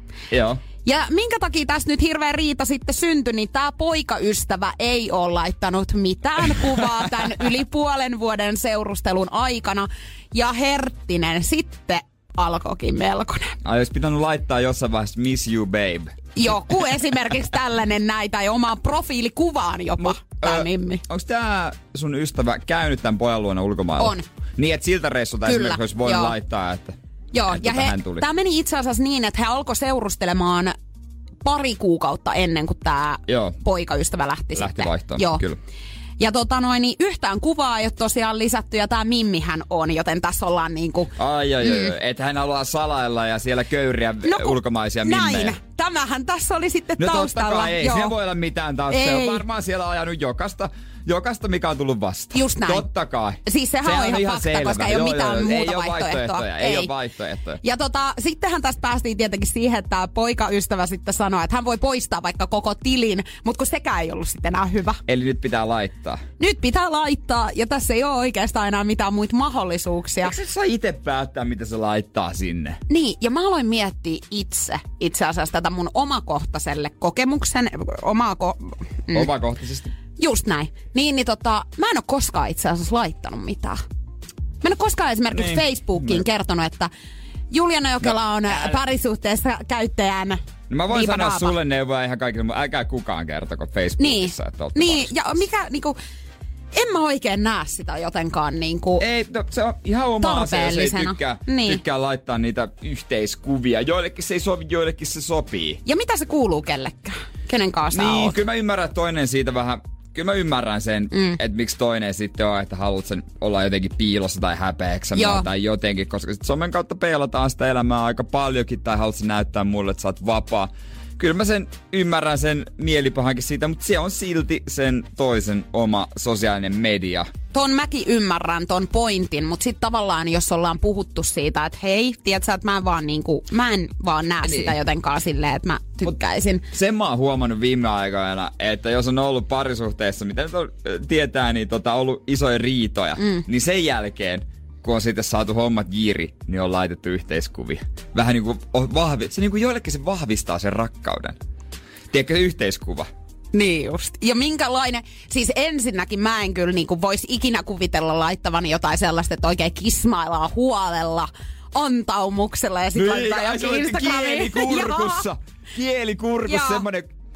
Joo. Ja minkä takia tässä nyt hirveä riita sitten syntyi, niin tämä poikaystävä ei ole laittanut mitään kuvaa tämän yli puolen vuoden seurustelun aikana. Ja Herttinen sitten alkoikin melkoinen. Ai, olisi pitänyt laittaa jossain vaiheessa Miss You Babe. Joku esimerkiksi tällainen näin, tai omaan profiilikuvaan jopa, tämä nimi. Onko tämä sun ystävä käynyt tämän pojan luona ulkomailla? On. Niin, että siltä reissulta Kyllä, esimerkiksi olisi voinut joo. laittaa, että... Joo, että ja tota he, hän tuli. tämä meni itse asiassa niin, että he alkoi seurustelemaan pari kuukautta ennen kuin tämä Joo. poikaystävä lähti, sitten. vaihtoon, Joo. kyllä. Ja tota noin, niin yhtään kuvaa ei ole tosiaan lisätty, ja tämä Mimmihän on, joten tässä ollaan niinku... Ai, ai, ai, mm. että hän haluaa salailla ja siellä köyriä kun- no, ulkomaisia mimmejä. Näin, tämähän tässä oli sitten No totta taustalla. kai, ei Joo. siinä voi olla mitään taas. Se on Ei. varmaan siellä ajanut jokasta, jokasta mikä on tullut vastaan. Just näin. Totta kai. Siis sehän on ihan fakta, koska ei ole mitään muuta ei oo vaihtoehtoa. Ei, ei ole vaihtoehtoja. Ja tota, sittenhän tästä päästiin tietenkin siihen, että tämä poikaystävä sitten sanoi, että hän voi poistaa vaikka koko tilin, mutta kun sekään ei ollut sitten enää hyvä. Eli nyt pitää laittaa. Nyt pitää laittaa, ja tässä ei ole oikeastaan enää mitään muita mahdollisuuksia. Eikö se saa itse päättää, mitä se laittaa sinne? Niin, ja mä aloin miettiä itse, itse asiassa tätä mun omakohtaiselle kokemuksen, omaa ko- Mm. Omakohtaisesti. Just näin. Niin, niin tota, mä en ole koskaan itse asiassa laittanut mitään. Mä en ole koskaan esimerkiksi niin. Niin. Facebookiin kertonut, että Juliana Jokela on äh, parisuhteessa käyttäjän No mä voin viiva sanoa raapa. sulle neuvoja ihan kaikille, mutta älkää kukaan kertoko Niin, Facebookissa, että olette niin vastuussa. ja mikä niinku, en mä oikein näe sitä jotenkaan niinku. Ei, no, se on ihan oma asia, jos ei Tarpeellisena. tykkää, Niin. niin. tykkää laittaa niitä yhteiskuvia. Joillekin se ei sovi, joillekin se sopii. Ja mitä se kuuluu kellekään? Kenen kanssa sä niin, oot? kyllä mä ymmärrän että toinen siitä vähän, kyllä mä ymmärrän sen, mm. että miksi toinen sitten on, että haluat sen olla jotenkin piilossa tai Joo. häpeäksämään tai jotenkin, koska sit somen kautta peilataan sitä elämää aika paljonkin tai haluat sä näyttää mulle, että sä oot vapaa. kyllä mä sen ymmärrän sen mielipahankin siitä, mutta se on silti sen toisen oma sosiaalinen media. ton mäkin ymmärrän ton pointin, mutta sitten tavallaan jos ollaan puhuttu siitä, että hei, tiedät sä, että mä en vaan, niinku, mä en vaan näe niin. sitä jotenkaan silleen, että mä tykkäisin. Sen mä oon huomannut viime aikoina, että jos on ollut parisuhteessa, mitä nyt on, äh, tietää, niin tota, ollut isoja riitoja, mm. niin sen jälkeen kun on siitä saatu hommat jiri, niin on laitettu yhteiskuvia. Vähän niin kuin on vahvi, se niin kuin joillekin se vahvistaa sen rakkauden. Tiedätkö, se yhteiskuva. Niin just. Ja minkälainen, siis ensinnäkin mä en kyllä niinku voisi ikinä kuvitella laittavan jotain sellaista, että oikein kismaillaan huolella antaumuksella ja sitten niin, laittaa ai, se on jokin kieli Instagramiin. kurkussa. kieli kurkussa, Joo. semmonen